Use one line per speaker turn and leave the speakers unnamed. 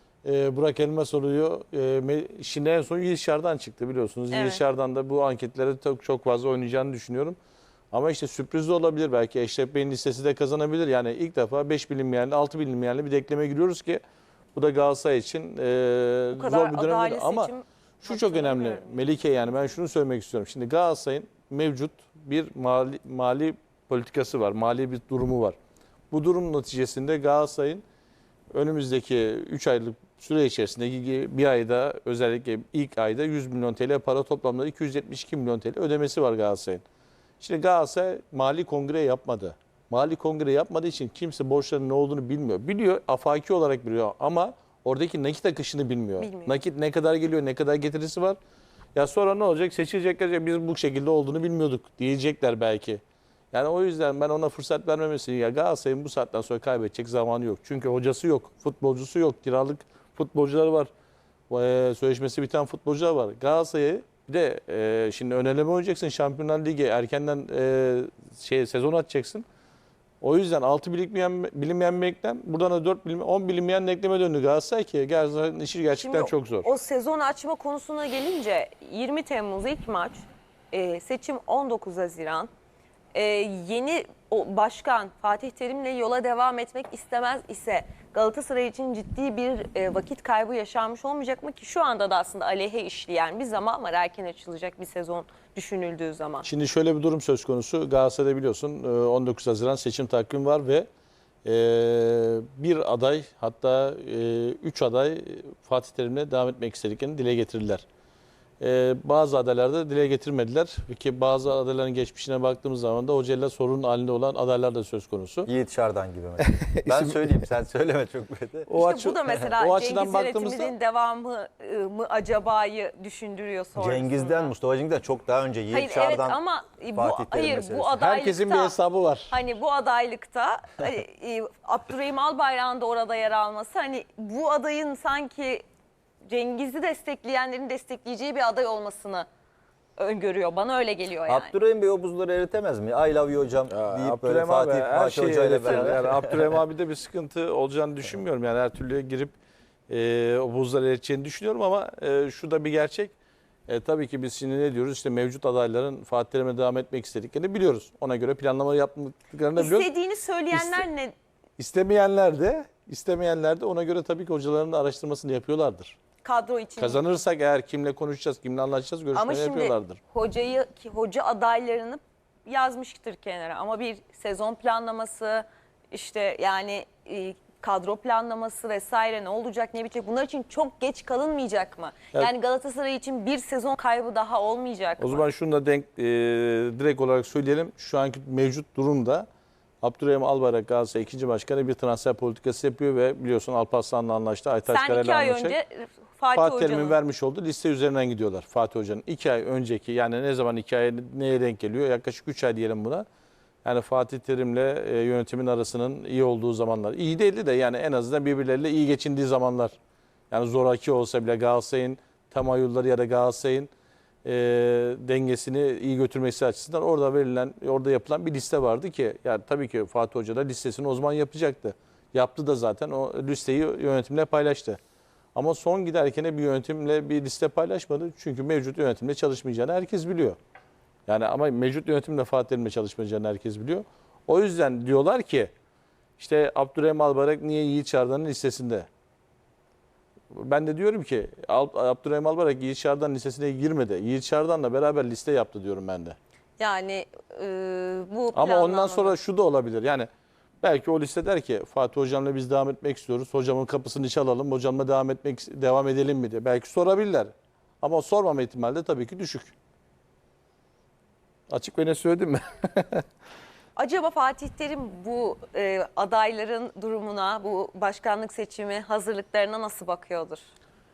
e, Burak Elmas oluyor. E, şimdi en son Yılşar'dan çıktı biliyorsunuz.
Evet.
Yılşar'dan da bu anketlere çok, çok fazla oynayacağını düşünüyorum. Ama işte sürpriz de olabilir. Belki Eşref Bey'in listesi de kazanabilir. Yani ilk defa 5 bilinmeyenli, 6 bilinmeyenli bir denkleme giriyoruz ki bu da Galatasaray için e, zor bir dönem. Ama şu çok önemli. Melike yani ben şunu söylemek istiyorum. Şimdi Galatasaray'ın mevcut bir mali, mali politikası var. Mali bir durumu var. Bu durum neticesinde Galatasaray'ın önümüzdeki 3 aylık süre içerisindeki bir ayda özellikle ilk ayda 100 milyon TL para toplamda 272 milyon TL ödemesi var Galatasaray'ın. Şimdi Galatasaray mali kongre yapmadı. Mali kongre yapmadığı için kimse borçların ne olduğunu bilmiyor. Biliyor, afaki olarak biliyor ama oradaki nakit akışını bilmiyor.
Bilmiyor.
Nakit ne kadar geliyor, ne kadar getirisi var. Ya sonra ne olacak? Seçilecekler biz bu şekilde olduğunu bilmiyorduk diyecekler belki. Yani o yüzden ben ona fırsat vermemesini ya Galatasaray'ın bu saatten sonra kaybedecek zamanı yok. Çünkü hocası yok, futbolcusu yok, kiralık futbolcular var. Ee, Sözleşmesi biten futbolcular var. Galatasaray'ı bir de e, şimdi öneleme oynayacaksın Şampiyonlar Ligi erkenden e, şey sezon açacaksın. O yüzden 6 bilinmeyen, bilinmeyen eklem. Buradan da 4 bilinmeyen, 10 bilinmeyen ekleme döndü Galatasaray ki Galatasaray'ın işi gerçekten
Şimdi
çok zor.
O sezon açma konusuna gelince 20 Temmuz ilk maç, e, seçim 19 Haziran. E, yeni o başkan Fatih Terim'le yola devam etmek istemez ise Galatasaray için ciddi bir e, vakit kaybı yaşanmış olmayacak mı ki şu anda da aslında aleyhe işleyen bir zaman var erken açılacak bir sezon düşünüldüğü zaman.
Şimdi şöyle bir durum söz konusu. Galatasaray'da biliyorsun e, 19 Haziran seçim takvimi var ve e, bir aday hatta 3 aday Fatih Terim'le devam etmek istediklerini dile getirdiler. E, Bazı adaylar da dile getirmediler ki bazı adayların geçmişine baktığımız zaman da hocayla sorun halinde olan adaylar da söz konusu.
Yiğit Şardan gibi mesela. ben söyleyeyim sen söyleme çok böyle.
O
İşte bu da mesela
o açıdan
Cengiz
baktığımızda
devamı e, mı acabayı düşündürüyor sonrasında.
Cengiz'den Mustafa Cengiz'den çok daha önce Yiğit
Hayır
Şardan
evet ama bu, hayır
meselesi.
bu adaylıkta
herkesin bir hesabı var.
hani bu adaylıkta hani, e, Abdurrahim Albayrak'ın da orada yer alması hani bu adayın sanki Cengiz'i destekleyenlerin destekleyeceği bir aday olmasını öngörüyor. Bana öyle geliyor yani.
Abdurrahim Bey o buzları eritemez mi? I love you hocam deyip böyle
Abdurrahim abi
Fatih,
her
Fatih
şeyi
Hoca ile beraber.
Yani Abdurrahim abi de bir sıkıntı olacağını düşünmüyorum. Yani her türlü girip e, o buzları eriteceğini düşünüyorum ama e, şu da bir gerçek. E, tabii ki biz şimdi ne diyoruz? İşte mevcut adayların Fatih Terim'e devam etmek istediklerini biliyoruz. Ona göre planlama yaptıklarını da biliyoruz.
İstediğini söyleyenler ne?
İstemeyenler de istemeyenler de ona göre tabii ki hocaların da araştırmasını yapıyorlardır.
Kadro için.
Kazanırsak eğer kimle konuşacağız, kimle anlaşacağız
Ama
görüşmeleri
şimdi
yapıyorlardır.
hocayı ki hoca adaylarını yazmıştır kenara ama bir sezon planlaması işte yani e, kadro planlaması vesaire ne olacak ne bitecek bunlar için çok geç kalınmayacak mı?
Evet.
Yani Galatasaray için bir sezon kaybı daha olmayacak
O
mı?
zaman şunu da denk, e, direkt olarak söyleyelim. Şu anki mevcut durumda Abdurrahim Albayrak Galatasaray ikinci başkanı bir transfer politikası yapıyor ve biliyorsun Alparslan'la anlaştı. Aytaç
Sen iki
Karay'la
ay
anlaşacak.
önce Fatih,
Fatih
Hoca'nın
Terim'in vermiş olduğu liste üzerinden gidiyorlar Fatih Hoca'nın. iki ay önceki yani ne zaman iki ay neye denk geliyor? Yaklaşık üç ay diyelim buna. Yani Fatih Terim'le e, yönetimin arasının iyi olduğu zamanlar. İyi değildi de yani en azından birbirleriyle iyi geçindiği zamanlar. Yani zoraki olsa bile Galatasaray'ın tamayülleri ya da Galatasaray'ın e, dengesini iyi götürmesi açısından orada verilen, orada yapılan bir liste vardı ki yani tabii ki Fatih Hoca da listesini o zaman yapacaktı. Yaptı da zaten o listeyi yönetimle paylaştı. Ama son giderken bir yönetimle bir liste paylaşmadı. Çünkü mevcut yönetimle çalışmayacağını herkes biliyor. Yani ama mevcut yönetimle Fatih Terim'le çalışmayacağını herkes biliyor. O yüzden diyorlar ki işte Abdurrahim Albayrak niye Yiğit Çağrı'nın listesinde? Ben de diyorum ki Ab- Abdurrahim Albayrak Yiğit Çağrı'dan listesine girmedi. Yiğit Çağrı'dan beraber liste yaptı diyorum ben de.
yani e, bu
Ama ondan sonra şu da olabilir. Yani belki o liste der ki Fatih hocamla biz devam etmek istiyoruz. Hocamın kapısını çalalım. Hocamla devam etmek devam edelim mi diye. Belki sorabilirler. Ama sormama ihtimali de tabii ki düşük. Açık ve ne söyledim mi?
Acaba Fatih Terim bu e, adayların durumuna, bu başkanlık seçimi hazırlıklarına nasıl bakıyordur?